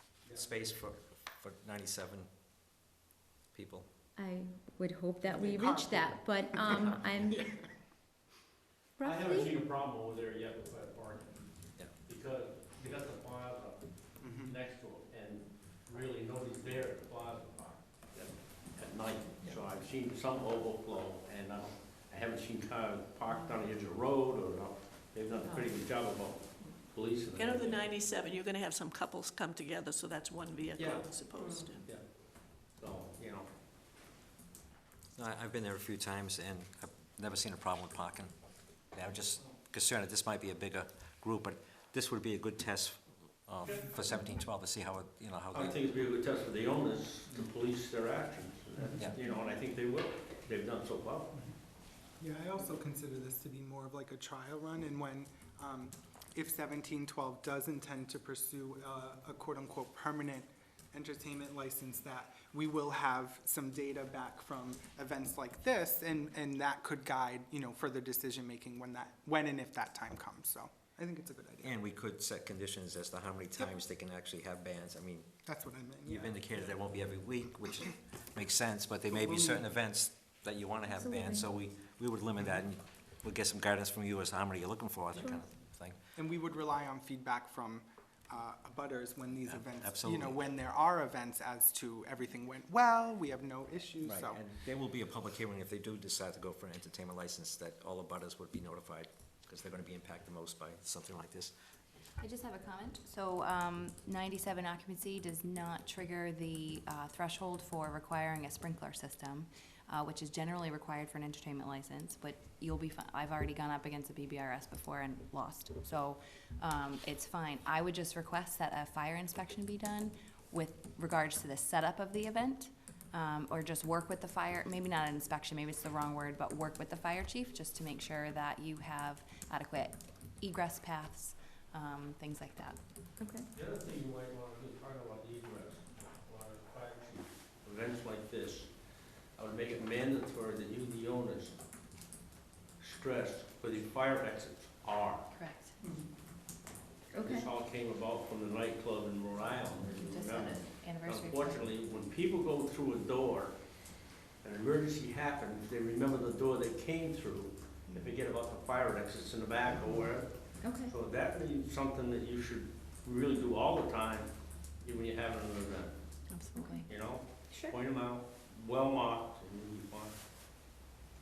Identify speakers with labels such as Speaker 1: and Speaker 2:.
Speaker 1: space for, for ninety-seven people?
Speaker 2: I would hope that we
Speaker 3: They
Speaker 2: reach
Speaker 3: carpool.
Speaker 2: that, but, um, I'm
Speaker 4: I haven't
Speaker 2: roughly,
Speaker 4: seen a problem over there yet with that parking.
Speaker 1: Yeah.
Speaker 4: Because they got the plaza
Speaker 3: Mhm.
Speaker 4: next to it, and really nobody's there at the plaza park at- at night. So I've seen some overflow, and I, I haven't seen cars parked on the edge of the road, or, not. they've done a pretty good job about policing. it.
Speaker 5: Out of the 97, you're going to have some couples come together, so that's one vehicle
Speaker 4: Yeah.
Speaker 5: as opposed to.
Speaker 4: So, you know,
Speaker 1: No, I- I've been there a few times and I've never seen a problem with parking. Yeah, I'm just concerned that this might be a bigger group, but this would be a good test uh, for seventeen twelve to see how, it you know, how
Speaker 4: I
Speaker 1: they,
Speaker 4: think it'd be a good test for the owners to police their actions, and that's-
Speaker 1: Yeah.
Speaker 4: you know, and I think they will, they've done so well.
Speaker 3: Yeah, I also consider this to be more of like a trial run, and when, um, if seventeen twelve does intend to pursue a, a quote-unquote permanent entertainment license, that we will have some data back from events like this, and, and that could guide, you know, further decision-making when that, when and if that time comes, so I think it's a good idea.
Speaker 1: and we could set conditions as to how many times they can actually have bands. I mean,
Speaker 3: That's what I meant, yeah.
Speaker 1: you've indicated that won't be every week, which makes sense, but there may be certain events that you want to have bands, so we, we would limit that and we'll get some guidance from you as to how many you're looking for, that kind of thing.
Speaker 3: And we would rely on feedback from uh, abutters when these events, you
Speaker 1: absolutely.
Speaker 3: know, when there are events as to everything went well, we have no issues,
Speaker 1: Right,
Speaker 3: so.
Speaker 1: and there will be a public hearing if they do decide to go for an entertainment license, that all the butters would be notified, because they're gonna be impacted the most by something like this.
Speaker 6: I just have a comment. So, um, ninety-seven occupancy does not trigger the, uh, threshold for requiring a sprinkler system, uh, which is generally required for an entertainment license, but you'll be fine. I've already gone up against a BBRS before and lost, so, um, it's fine. I would just request that a fire inspection be done with regards to the setup of the event, um, or just work with the fire, maybe not an inspection, maybe it's the wrong word, but work with the fire chief just to make sure that you have adequate egress paths, um, things like that.
Speaker 2: okay.
Speaker 4: The other thing you might want to do, talk about egress, or fire chief, events like this, I would make it mandatory that you, the owners, stress where the fire exits are.
Speaker 6: Correct.
Speaker 3: Mm-hmm.
Speaker 4: This all came about from the nightclub in Rhode Island, if you
Speaker 6: Just
Speaker 4: remember.
Speaker 6: an anniversary.
Speaker 4: Unfortunately, when people go through a door, an emergency happens, they remember the door they came through, they forget about the fire exits in the back or wherever.
Speaker 2: Okay.
Speaker 4: So that is something that you should really do all the time, even when you're having an event,
Speaker 6: Absolutely.
Speaker 4: you know?
Speaker 2: Sure.
Speaker 4: Point them out, well marked, and you'll be fine.